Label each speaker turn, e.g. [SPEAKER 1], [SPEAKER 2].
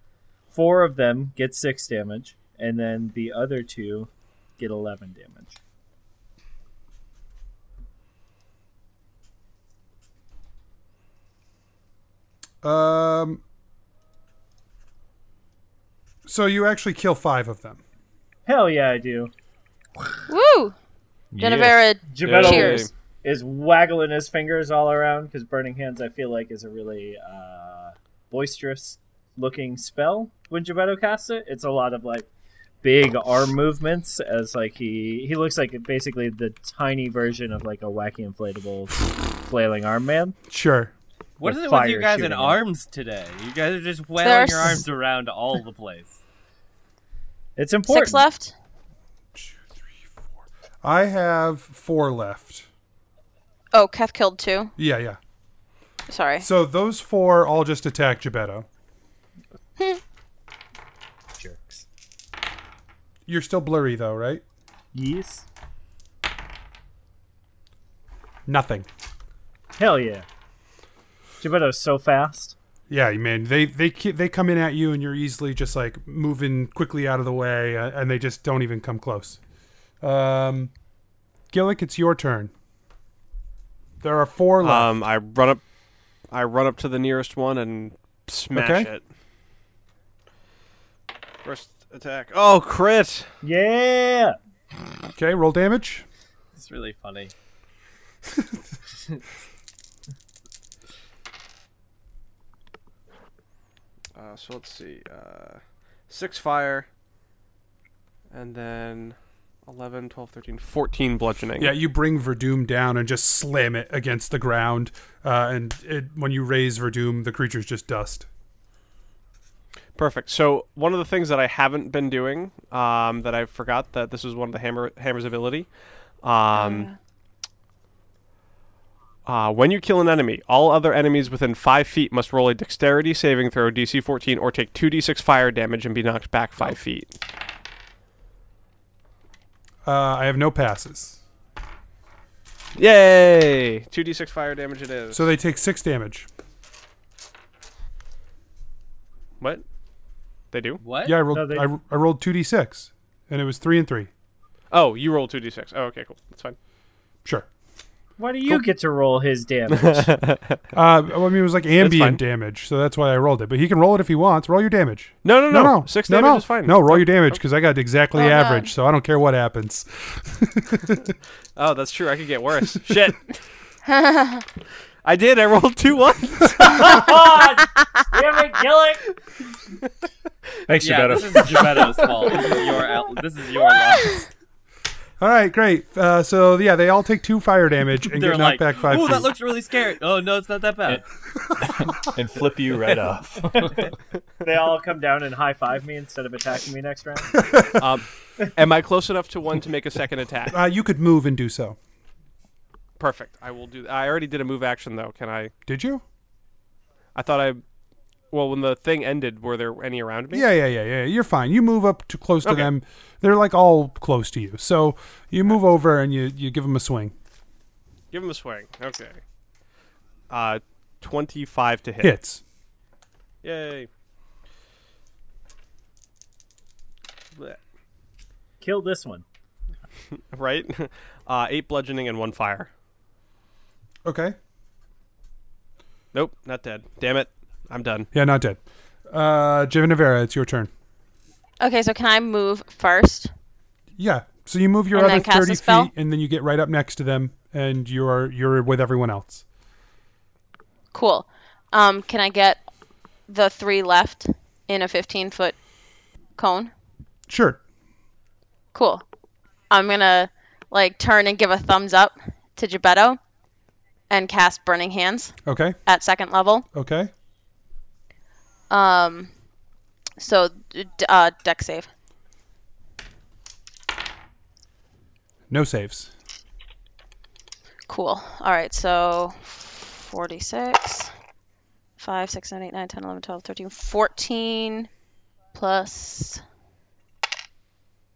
[SPEAKER 1] four of them get six damage, and then the other two get eleven damage.
[SPEAKER 2] Um, So you actually kill five of them.
[SPEAKER 1] Hell yeah, I do.
[SPEAKER 3] Woo! Genevera,
[SPEAKER 1] Gebetto
[SPEAKER 3] cheers.
[SPEAKER 1] is- is waggling his fingers all around because Burning Hands, I feel like, is a really uh, boisterous looking spell when Gebetto casts it. It's a lot of like big arm movements as like he he looks like basically the tiny version of like a wacky inflatable flailing arm man.
[SPEAKER 2] Sure.
[SPEAKER 4] What
[SPEAKER 1] With
[SPEAKER 4] is it
[SPEAKER 1] fire
[SPEAKER 4] with you guys
[SPEAKER 1] shooting
[SPEAKER 4] in
[SPEAKER 1] out.
[SPEAKER 4] arms today? You guys are just wailing
[SPEAKER 3] There's-
[SPEAKER 4] your arms around all the place.
[SPEAKER 1] It's
[SPEAKER 3] Six left.
[SPEAKER 2] I have four left.
[SPEAKER 3] Oh, Keth killed two.
[SPEAKER 2] Yeah, yeah.
[SPEAKER 3] Sorry.
[SPEAKER 2] So those four all just attack Gebetto.
[SPEAKER 1] Jerks.
[SPEAKER 2] You're still blurry though, right?
[SPEAKER 1] Yes.
[SPEAKER 2] Nothing.
[SPEAKER 1] Hell yeah. Gebetto's so fast.
[SPEAKER 2] Yeah, man. They they ki- they come in at you, and you're easily just like moving quickly out of the way, uh, and they just don't even come close. Um, Gillick, it's your turn. There are four left.
[SPEAKER 5] Um, I run up, I run up to the nearest one and smash
[SPEAKER 2] Okay.
[SPEAKER 5] it. First attack. Oh, crit!
[SPEAKER 1] Yeah.
[SPEAKER 2] Okay, roll damage.
[SPEAKER 4] It's really funny.
[SPEAKER 5] Uh, so let's see. Uh, six fire, and then 11, 12, 13, 14 bludgeoning.
[SPEAKER 2] Yeah, you bring Verdum down and just slam it against the ground. Uh, and it, when you raise Verdum, the creature's just dust.
[SPEAKER 5] Perfect. So one of the things that I haven't been doing, um, that I forgot that this is one of the hammer hammer's ability. Um, uh, when you kill an enemy, all other enemies within five feet must roll a dexterity saving throw DC 14 or take 2d6 fire damage and be knocked back five feet.
[SPEAKER 2] Uh, I have no passes,
[SPEAKER 5] Yay! 2d6 fire damage it is.
[SPEAKER 2] so they take six damage.
[SPEAKER 5] what? They do?
[SPEAKER 4] What?
[SPEAKER 2] Yeah, I rolled. I, I rolled two d six, and it was three and three.
[SPEAKER 5] Oh, you roll 2d6. Oh, okay, cool. That's fine.
[SPEAKER 2] Sure.
[SPEAKER 1] Why do you get to roll his damage?
[SPEAKER 2] Uh, I mean, it was like ambient damage, so that's why I rolled it. But he can roll it if he wants. Roll your damage.
[SPEAKER 5] No, no,
[SPEAKER 2] no,
[SPEAKER 5] no.
[SPEAKER 2] no.
[SPEAKER 5] Six
[SPEAKER 2] no,
[SPEAKER 5] damage
[SPEAKER 2] no.
[SPEAKER 5] is fine.
[SPEAKER 2] No, roll your damage because I got exactly
[SPEAKER 5] Oh, God.
[SPEAKER 2] average, so I don't care what happens.
[SPEAKER 5] Oh, that's true. I could get worse. Shit. I did. I rolled two ones.
[SPEAKER 1] Damn it, Gillick!
[SPEAKER 5] Thanks,
[SPEAKER 4] yeah,
[SPEAKER 5] Gebetto.
[SPEAKER 4] This is Gebetto's fault. This is your out- this is your loss.
[SPEAKER 2] All right, great. Uh, so yeah, they all take two fire damage and
[SPEAKER 4] They're
[SPEAKER 2] get knocked
[SPEAKER 4] like,
[SPEAKER 2] back five
[SPEAKER 4] Ooh,
[SPEAKER 2] feet.
[SPEAKER 4] that looks really scary. Oh no, it's not that bad.
[SPEAKER 6] and flip you right off.
[SPEAKER 1] they all come down and high five me instead of attacking me next round.
[SPEAKER 5] um, am I close enough to one to make a second attack?
[SPEAKER 2] uh, you could move and do so.
[SPEAKER 5] Perfect. I will do. I already did a move action though. Can I?
[SPEAKER 2] Did you?
[SPEAKER 5] I thought I. Well, when the thing ended, were there any around me?
[SPEAKER 2] Yeah, yeah, yeah, yeah. You're fine. You move up to close to
[SPEAKER 5] Okay.
[SPEAKER 2] them. They're like all close to you. So you move over and you you give them a swing.
[SPEAKER 5] Give him a swing. Okay. Uh, twenty-five to hit.
[SPEAKER 2] Hits.
[SPEAKER 5] Yay. Blech.
[SPEAKER 1] Kill this one.
[SPEAKER 5] Right. Uh, eight bludgeoning and one fire.
[SPEAKER 2] Okay.
[SPEAKER 5] Nope, not dead. Damn it. I'm done.
[SPEAKER 2] Yeah, not dead. Uh, Givinavera, it's your turn.
[SPEAKER 3] Okay, so can I move first?
[SPEAKER 2] Yeah. So you move your
[SPEAKER 3] And
[SPEAKER 2] other
[SPEAKER 3] then cast
[SPEAKER 2] thirty
[SPEAKER 3] a spell?
[SPEAKER 2] feet, and then you get right up next to them, and you're you're with everyone else.
[SPEAKER 3] Cool. Um, can I get the three left in a 15 foot cone?
[SPEAKER 2] Sure.
[SPEAKER 3] Cool. I'm gonna like turn and give a thumbs up to Gebetto and cast Burning Hands
[SPEAKER 2] Okay.
[SPEAKER 3] at second level.
[SPEAKER 2] Okay.
[SPEAKER 3] Um, so d- uh, deck save.
[SPEAKER 2] No saves.
[SPEAKER 3] Cool. All right, so 46, 5, 6, 7, 8, 9, 10, 11, 12, 13, 14 plus